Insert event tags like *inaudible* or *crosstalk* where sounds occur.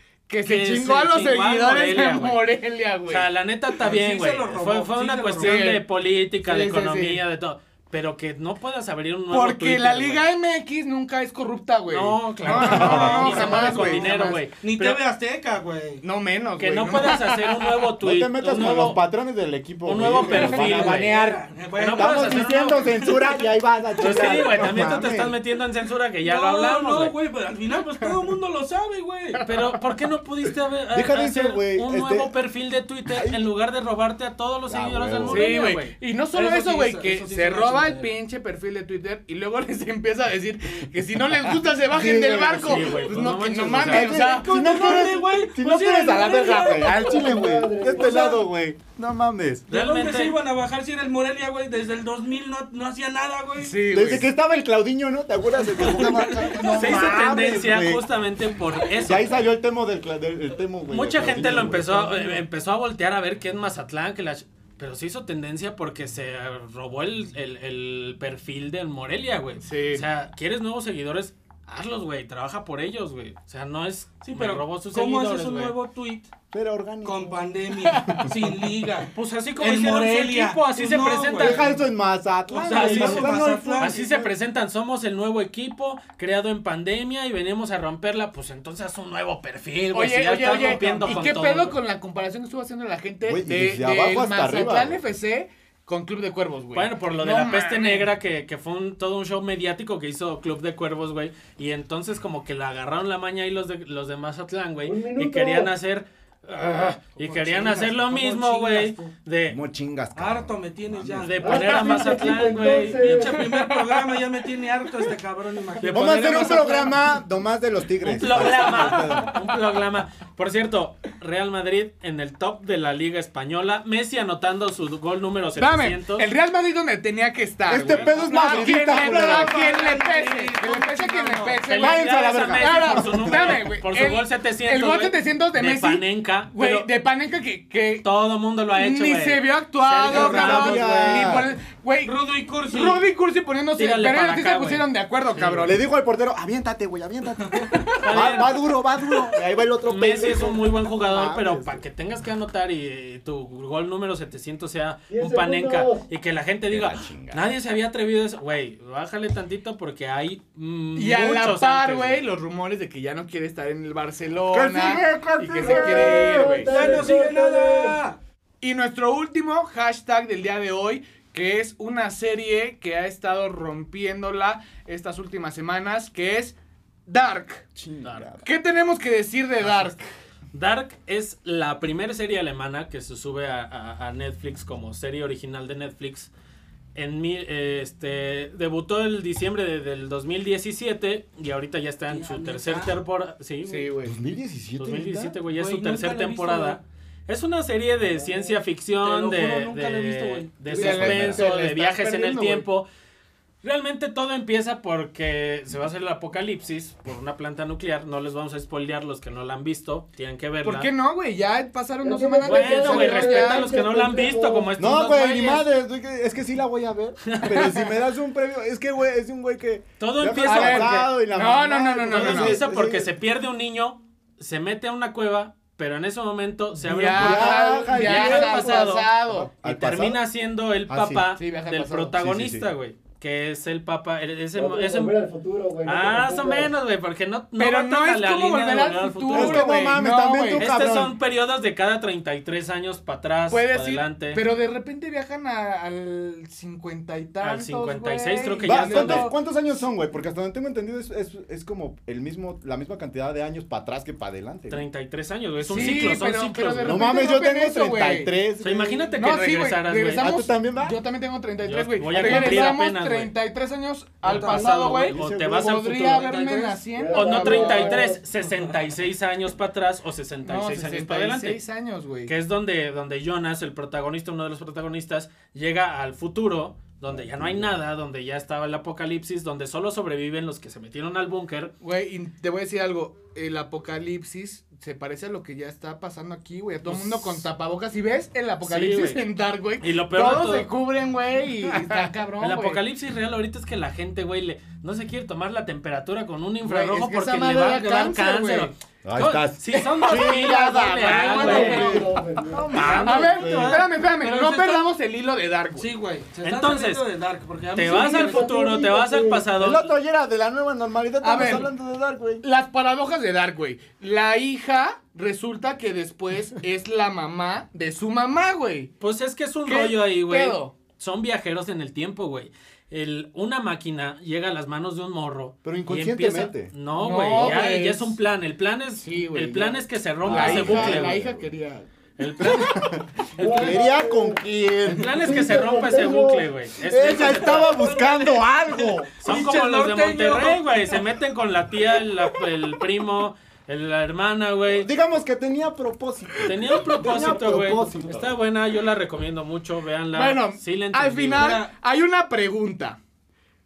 Que se Que chingó se a los chingó a seguidores de Morelia, güey. Morelia, O güey. sea, la neta está Sí bien, se güey. lo robó, Fue, fue sí una se lo cuestión robó. de política, de Sí, sí, economía, de todo. Pero que no puedas abrir un nuevo Porque Twitter, la güey. Liga MX nunca es corrupta, güey. No, claro. No, no, no, no, Ni se jamás, mueve con güey, dinero, jamás. güey. Ni Pero TV Azteca, güey. No menos, Que güey, no puedas hacer un nuevo No tweet. te metas un con nuevo- los patrones del equipo. un güey, nuevo que los van a perfil, güey. banear. No Bueno, pues, puedes Estamos hacer un diciendo nuevo- censura y ahí vas a Pues sí, chingar. güey, No también tú te mames. estás metiendo en censura, que ya no, lo hablamos, No, güey. güey, pero al final, pues todo el mundo lo sabe, güey. Pero, ¿por qué no pudiste haber, a- Deja de hacer eso, güey, un este- nuevo perfil de Twitter en lugar de robarte a todos los Ah, seguidores del huevo. mundo? Sí, güey. Y no solo Eso eso, sí güey, es- que eso sí se es una roba el chingadera. pinche perfil de Twitter y luego *laughs* les empieza a decir que si no les gusta se bajen Sí, del güey, barco. sí, güey, pues pues no, no que no manches, o sea, mames, o sea. Si no quieres, güey, si no pues sí, quieres a la güey. verga, güey. Al chile, güey. De este O sea, lado, güey. No mames. ¿De dónde se Realmente- iban a bajar si era el Morelia, güey? Desde el 2000 no, no hacía nada, güey. Sí, Desde güey. que estaba el Claudiño, ¿no? ¿Te acuerdas de que estaba *laughs* No Se hizo mames, tendencia güey. justamente por Y eso. ahí salió el tema del, Cla- del- el temo, güey. Mucha del gente Claudiño, lo güey. empezó a, eh, empezó a voltear a ver qué es Mazatlán, que la ch- pero se hizo tendencia porque se eh, robó el, el- el perfil del Morelia, güey. Sí. O sea, ¿quieres nuevos seguidores? Hazlos, güey. Trabaja por ellos, güey. O sea, no es... Sí, me pero robó sus ¿cómo seguidores, haces un güey. nuevo tweet Era orgánico. con pandemia, *laughs* sin liga? Pues así como El hicieron su Morelia. equipo, así Pues se no, presenta. güey. Deja eso en Mazatlán. O sea, güey. así Mazatlán se- no hay Mazatlán. flag, Así se güey. presentan, somos el nuevo equipo creado en pandemia y venimos a romperla, pues entonces haz un nuevo perfil, güey. Oye, si ya oye, estás oye, rompiendo ¿y con qué todo, pedo güey. con la comparación que estuvo haciendo la gente Güey, de, desde de abajo hasta Mazatlán arriba. FC con Club de Cuervos, güey? Bueno, por lo de No la peste mames. negra, que, que fue un, todo un show mediático que hizo Club de Cuervos, güey. Y entonces como que la agarraron la maña ahí los de, los de Mazatlán, güey. Un Y minuto. querían hacer ah, y ¿Cómo querían chingas? hacer lo ¿Cómo mismo, güey, chingas de, Como chingas, cabrón. Harto me tienes ya. de poner *laughs* a Ah, Mazatlán, sí, güey. entonces. Pinche primer programa ya me tiene harto este cabrón, imagínate. De Vamos a poner a hacer un Mazatlán. programa nomás de los Un tigres. *laughs* programa, un programa. Por cierto, Real Madrid en el top de la Liga Española. Messi anotando su gol número Dame, 700. el Real Madrid donde tenía que estar. Este güey. pedo es No, a quien madridista, le- a culero. quien le pese. Que le pese a quien le pese. güey. Váyanse a la Felicidades a verga. Messi Claro, por su, número, dame, güey. por su El- gol 700. el gol güey, 700 de Messi, Panenka. Güey, pero de Panenka que, que todo mundo lo ha hecho, ni güey. se vio actuado, Sergio Ramos, cabrón. güey. Ni por- Güey, Rudo y Cursi. Rudy Cursi poniéndose. Tírale Pero para ellos sí acá, se pusieron güey. de acuerdo, cabrón. Le digo al portero, aviéntate, güey, aviéntate. va, va duro, va duro. Y ahí va el otro Messi es pendejo. un muy buen jugador, Mames, pero güey. para que tengas que anotar y eh, tu gol número 700 sea Diez un panenca segundos. y que la gente diga, nadie se había atrevido a eso. Güey, bájale tantito porque hay mm, Y a la muchos par, antes, güey, los rumores de que ya no quiere estar en el ¡Que Barcelona. sigue, que y que se sigue! Ah, quiere ir, güey. Ya no sigue nada. Y nuestro último hashtag del día de hoy, que es una serie que ha estado rompiéndola estas últimas semanas, que es Dark. Chingada. ¿Qué tenemos que decir de Dark? Dark es la primera serie alemana que se sube a, a- a Netflix como serie original de Netflix. En mi, eh, este, debutó el diciembre de- del 2017 y ahorita ya está en Ya, su neta. tercer temporada. Sí, Sí, pues, güey. 2017. 2017, güey, ya es su Güey, nunca tercera la he visto, temporada. es una serie de ciencia ficción, Te lo juro, de, nunca la he visto, de, güey. de Te la- te suspenso, la de estás viajes en el perdiendo, güey. tiempo. Realmente todo empieza porque se va a hacer el apocalipsis por una planta nuclear. No les vamos a spoilear los que no la han visto. Tienen que verla. ¿Por qué no, güey? Ya pasaron dos Ya semanas de que Bueno, güey, salió respeta a Dark. los que no la han visto, como estos No, dos güey, ni güeyes. madre. es que- Es que sí la voy a ver. Pero si me das un premio. Es que, güey, es un güey que. Todo ya empieza fue a ver, abrazado y la no, mamá, no, no, no, no, Todo entonces, empieza sí, porque sí. se pierde un niño, se mete a una cueva, pero en ese momento se abre un portal Viaja, Viaja, viaja viaja al al pasado. y ¿Al pasado? termina siendo el Ah, sí. papá Sí, viaja al del pasado. protagonista, Sí, sí, sí. güey. Que es el papá. el- Ese, No, pero ese- volver al futuro, güey. no te más o confundas. menos, güey, porque no. Pero va no tan a es la como línea de volver al Es que futuro, no güey. mames, No, también güey. tú, Estos cabrón. son periodos de cada 33 años para atrás, para Puedes ir, adelante. pero de repente viajan a- al 50 y tantos, 56 güey, creo que y ya Va, es cuando- donde- ¿cuántos, cuántos años son, güey? Porque hasta donde tengo entendido es, es, es como el mismo, la misma cantidad de años para atrás que para adelante. güey. 33 años, güey. Es un Sí, ciclo, son pero- ciclos. pero de güey. No repente mames, yo rompen tengo eso, güey. 33. O sea, güey. imagínate que No, sí, güey. regresaras, güey. Regresamos. ¿Ah, tú también, va? Yo también tengo 33, Yo güey. voy a cumplir Regresamos apenas, güey. 33 años al Puta pasado, madre, güey. O Dice, te güey, vas al futuro. Podría haberme 33. nacido. O no Claro, 33, 66 años para atrás o 66 No, años para adelante. 66 años, güey. Que es donde, donde Jonas, el protagonista, uno de los protagonistas, llega al futuro, donde ya no hay nada, donde ya estaba el apocalipsis, donde solo sobreviven los que se metieron al búnker. Güey, y te voy a decir algo. El apocalipsis se parece a lo que ya está pasando aquí, güey. A todo el mundo con tapabocas. Si ves el apocalipsis Pues, güey. en Dark, güey. Y lo peor de Todos todo- se cubren, güey. Y *laughs* está cabrón, el güey. apocalipsis real ahorita es que la gente, güey, le, no se quiere tomar la temperatura con un Güey, infrarrojo es que esa porque le madre va da a dar cáncer, cáncer. güey. Ahí No, estás. Si son dos pilas, Chingada dale, ah, madre, güey. güey. No, güey. A ver, güey. espérame, espérame. Pero no se está- perdamos el hilo de Dark, güey. Sí, güey. Se está Entonces, saliendo de Dark, porque a mí Te sí vas me al llegó. futuro, te vas al pasado. El otro ayer era de la nueva normalidad. A Estamos ver. hablando de Dark, güey. Las paradojas de Dark, güey. La hija resulta que después es la mamá de su mamá, güey. Pues es que es un ¿Qué rollo ahí, güey. pedo? Son viajeros en el tiempo, güey. El, una máquina llega a las manos de un morro. Pero y inconscientemente. empieza- no, No, güey. ya, güey. ya es un plan. El plan es, Sí, güey, el plan ya. es que se rompa La ese hija, la bucle, güey. hija quería. El plan, el plan- Quería con quién. el plan es que se rompa *laughs* ese bucle, güey. Es- Ella estaba buscando algo. son pinche como los de norteño. Monterrey, güey. Se meten con la tía, la- el primo, el- la hermana, güey. Digamos que tenía propósito. Tenía un propósito, güey. propósito. Está buena, yo la recomiendo mucho. Véanla. Bueno, Sí al la entendí, güey. final hay una pregunta.